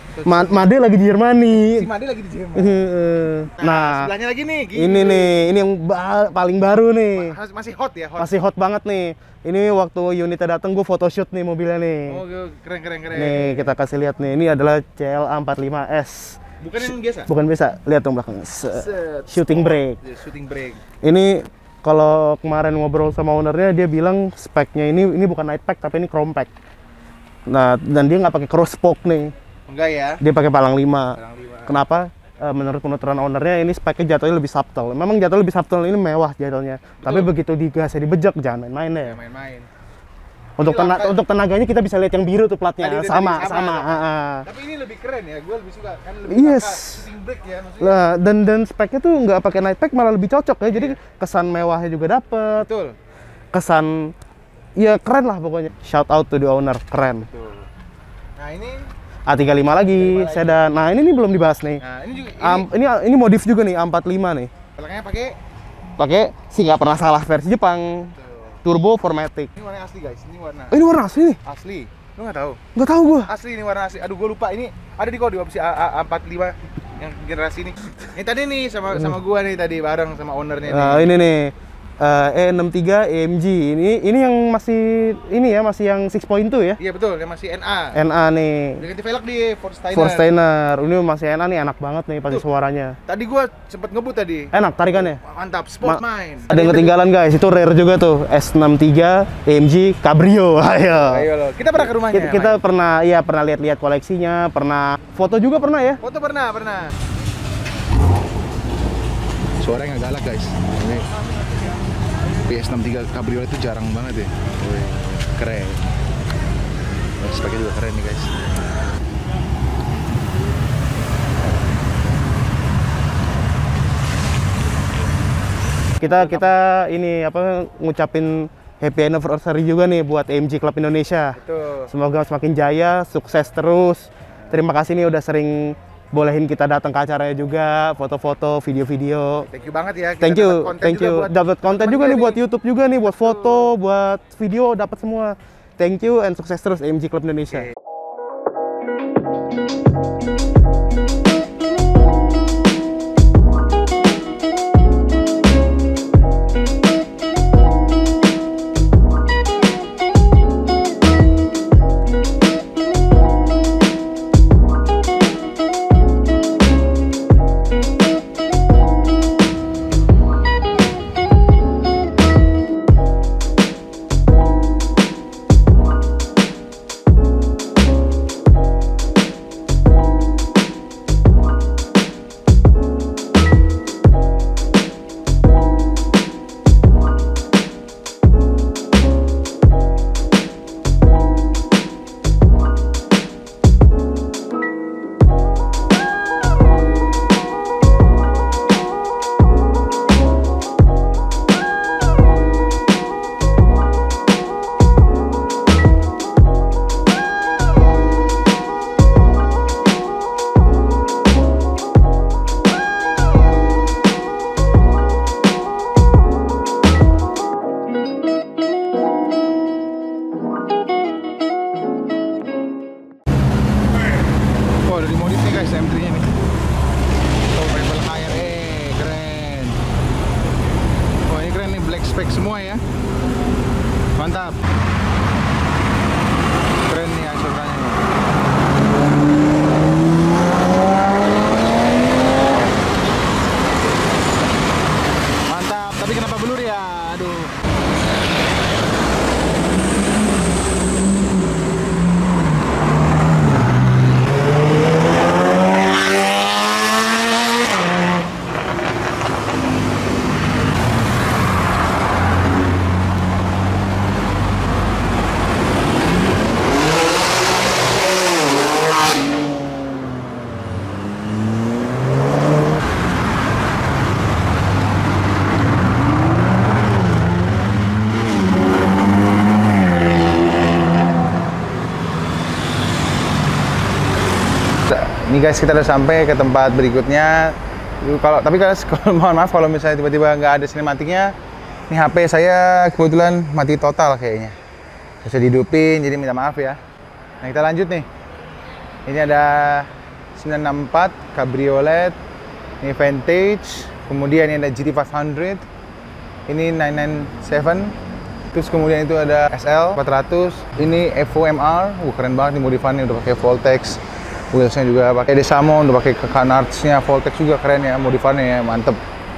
Ma Made lagi di Jermani. Si Made lagi di Jerman. Nah, Nah, sebelahnya lagi nih. gini. ini nih, ini yang ba- paling baru nih. Mas- masih hot ya, hot. Masih hot banget nih. Ini waktu unitnya datang gue photoshoot nih mobilnya nih. Oh, keren keren keren. Nih, kita kasih lihat nih. Ini adalah CLA45S. Bukan yang biasa. Bukan biasa. Lihat dong belakangnya. Set. Set. Shooting brake. Ya, shooting brake. Ini kalau kemarin ngobrol sama ownernya dia bilang speknya ini ini bukan night pack tapi ini chrome pack. Nah, dan dia nggak pakai cross spoke nih. Enggak ya? Dia pakai palang 5. Palang lima. Kenapa? Eh, menurut penuturan ownernya ini speknya jatuhnya lebih subtle. Memang jatuh lebih subtle ini mewah jatuhnya. Tapi begitu digasnya dibejek jangan main-main deh. Ya main-main. Untuk Ini tena- langka- untuk tenaganya kita bisa lihat yang biru tuh platnya. Sama, sama. sama. ah, ah. Tapi ini lebih keren ya, gue lebih suka kan lebih Yes. brake ya maksudnya. Lah, dan dan speknya tuh nggak pakai night pack malah lebih cocok ya. Jadi kesan mewahnya juga dapet. Betul. Kesan ya keren lah pokoknya. Shout out to the owner, keren. Betul. Nah, ini A35 lagi, sedan. Nah, ini nih belum dibahas nih. nah ini juga ini Am, ini ini modif juga nih A45 nih. belakangnya pakai Pakai sih nggak pernah salah versi Jepang. Turbo 4matic. ini warna asli guys, ini warna Oh, ini warna asli nih. asli. Lu nggak tahu? Nggak tahu gua. Asli ini warna asli. Aduh, gue lupa ini ada di kok di opsi A, A, A45 yang generasi ini. Ini tadi nih sama sama gua nih tadi bareng sama ownernya nih. Nah, ini nih. Eh, E63 AMG. Ini ini yang masih ini ya, masih yang 6.2 ya. Iya betul, yang masih NA. NA nih. Udah ganti velg di Forsteiner. Forsteiner. Ini masih NA nih enak banget nih pasti suaranya. Tadi gua sempet ngebut tadi. Enak tarikannya. Mantap, sport Ma- main. Ada yang ketinggalan guys, itu rare juga tuh S63 AMG Cabrio. Ayo. Ayo lo, kita pernah ke rumahnya. Kita, kita pernah iya pernah lihat-lihat koleksinya, pernah foto juga pernah ya. Foto pernah, pernah. Suaranya nggak galak guys. Ini PS63 Cabrio itu jarang banget ya. Wih, keren. Speknya juga keren nih guys. Kita kita ini apa ngucapin happy anniversary juga nih buat AMG Club Indonesia. Betul. Semoga semakin jaya, sukses terus. Terima kasih nih udah sering bolehin kita datang ke acaranya juga, foto-foto, video-video. Thank you banget ya. Kita Thank you, thank you. Dapat konten juga nih buat YouTube juga nih, buat foto, buat video, dapat semua. Thank you and sukses terus AMG Club Indonesia. Oke. Guys kita udah sampai ke tempat berikutnya. Kalau tapi guys, kalau mohon maaf kalau misalnya tiba-tiba nggak ada sinematiknya, ini HP saya kebetulan mati total kayaknya. Bisa dihidupin, jadi minta maaf ya. Nah kita lanjut nih. Ini ada 964 Cabriolet, ini vintage, kemudian ini ada GT500, ini 997, terus kemudian itu ada SL 400, ini Evo MR, uh, keren banget nih modifannya udah pakai Voltex, wheelsnya juga pakai Desamo, udah pakai Canards-nya Voltex juga keren ya modifannya ya, mantep.